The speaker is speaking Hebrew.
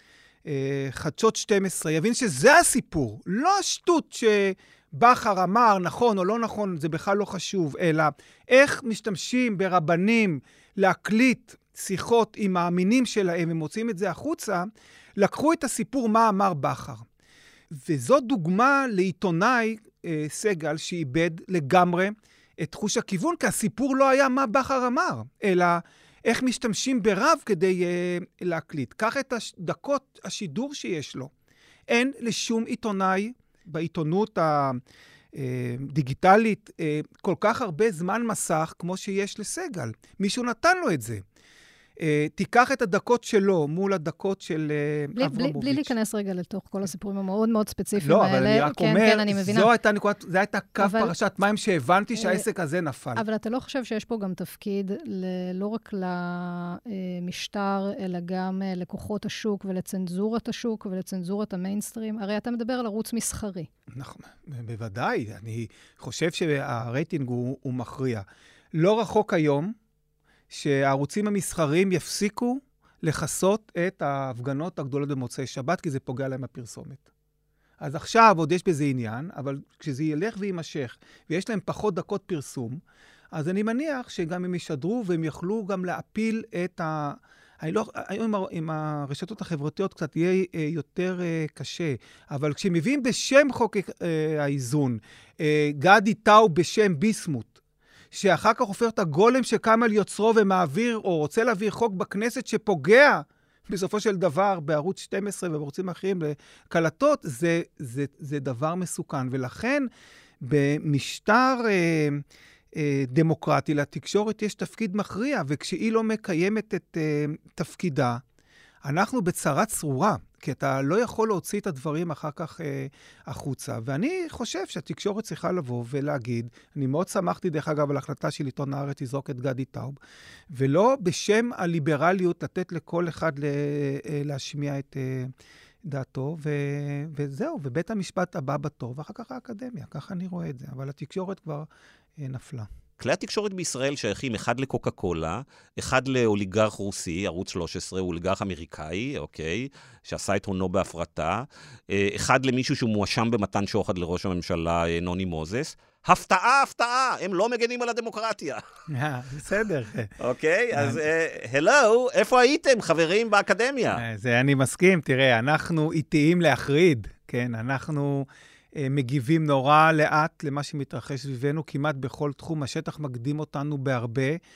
אה, חדשות 12 יבין שזה הסיפור, לא השטות שבכר אמר, נכון או לא נכון, זה בכלל לא חשוב, אלא איך משתמשים ברבנים להקליט שיחות עם מאמינים שלהם ומוציאים את זה החוצה, לקחו את הסיפור מה אמר בכר. וזו דוגמה לעיתונאי, אה, סגל, שאיבד לגמרי את תחוש הכיוון, כי הסיפור לא היה מה בכר אמר, אלא איך משתמשים ברב כדי uh, להקליט. קח את דקות השידור שיש לו. אין לשום עיתונאי בעיתונות הדיגיטלית uh, uh, כל כך הרבה זמן מסך כמו שיש לסגל. מישהו נתן לו את זה. Uh, תיקח את הדקות שלו מול הדקות של uh, אברמוביץ'. בלי, בלי להיכנס רגע לתוך כל הסיפורים המאוד מאוד ספציפיים לא, האלה. לא, אבל אני רק כן, אומר, כן, אני מבינה. זו הייתה נקודת, זה הייתה קו אבל... פרשת מים שהבנתי שהעסק הזה נפל. אבל אתה לא חושב שיש פה גם תפקיד ל, לא רק למשטר, אלא גם לכוחות השוק ולצנזורת השוק ולצנזורת המיינסטרים? הרי אתה מדבר על ערוץ מסחרי. נכון, בוודאי. אני חושב שהרייטינג הוא, הוא מכריע. לא רחוק היום, שהערוצים המסחריים יפסיקו לכסות את ההפגנות הגדולות במוצאי שבת, כי זה פוגע להם בפרסומת. אז עכשיו עוד יש בזה עניין, אבל כשזה ילך ויימשך, ויש להם פחות דקות פרסום, אז אני מניח שגם הם ישדרו והם יוכלו גם להפיל את ה... אני לא, היום עם, הרשתות החברתיות קצת יהיה אה, יותר אה, קשה, אבל כשמביאים בשם חוק אה, האיזון, גדי טאו בשם ביסמוט, שאחר כך הופך את הגולם שקם על יוצרו ומעביר, או רוצה להעביר חוק בכנסת שפוגע בסופו של דבר בערוץ 12 ובערוצים אחרים לקלטות, זה, זה, זה דבר מסוכן. ולכן במשטר אה, אה, דמוקרטי, לתקשורת יש תפקיד מכריע, וכשהיא לא מקיימת את אה, תפקידה, אנחנו בצרה צרורה. כי אתה לא יכול להוציא את הדברים אחר כך אה, החוצה. ואני חושב שהתקשורת צריכה לבוא ולהגיד, אני מאוד שמחתי, דרך אגב, על ההחלטה של עיתון הארץ לזרוק את גדי טאוב, ולא בשם הליברליות לתת לכל אחד ל, אה, להשמיע את אה, דעתו, ו, וזהו, ובית המשפט הבא בתור, ואחר כך האקדמיה, ככה אני רואה את זה. אבל התקשורת כבר אה, נפלה. כלי התקשורת בישראל שייכים אחד לקוקה קולה, אחד לאוליגרך רוסי, ערוץ 13, הוא אוליגרך אמריקאי, אוקיי, שעשה את הונו בהפרטה, אה, אחד למישהו שהוא מואשם במתן שוחד לראש הממשלה אה, נוני מוזס. הפתעה, הפתעה, הם לא מגנים על הדמוקרטיה. אה, בסדר. אוקיי, אז הלו, איפה הייתם, חברים באקדמיה? זה אני מסכים, תראה, אנחנו איטיים להחריד, כן? אנחנו... אה, מגיבים נורא לאט למה שמתרחש סביבנו, כמעט בכל תחום. השטח מקדים אותנו בהרבה.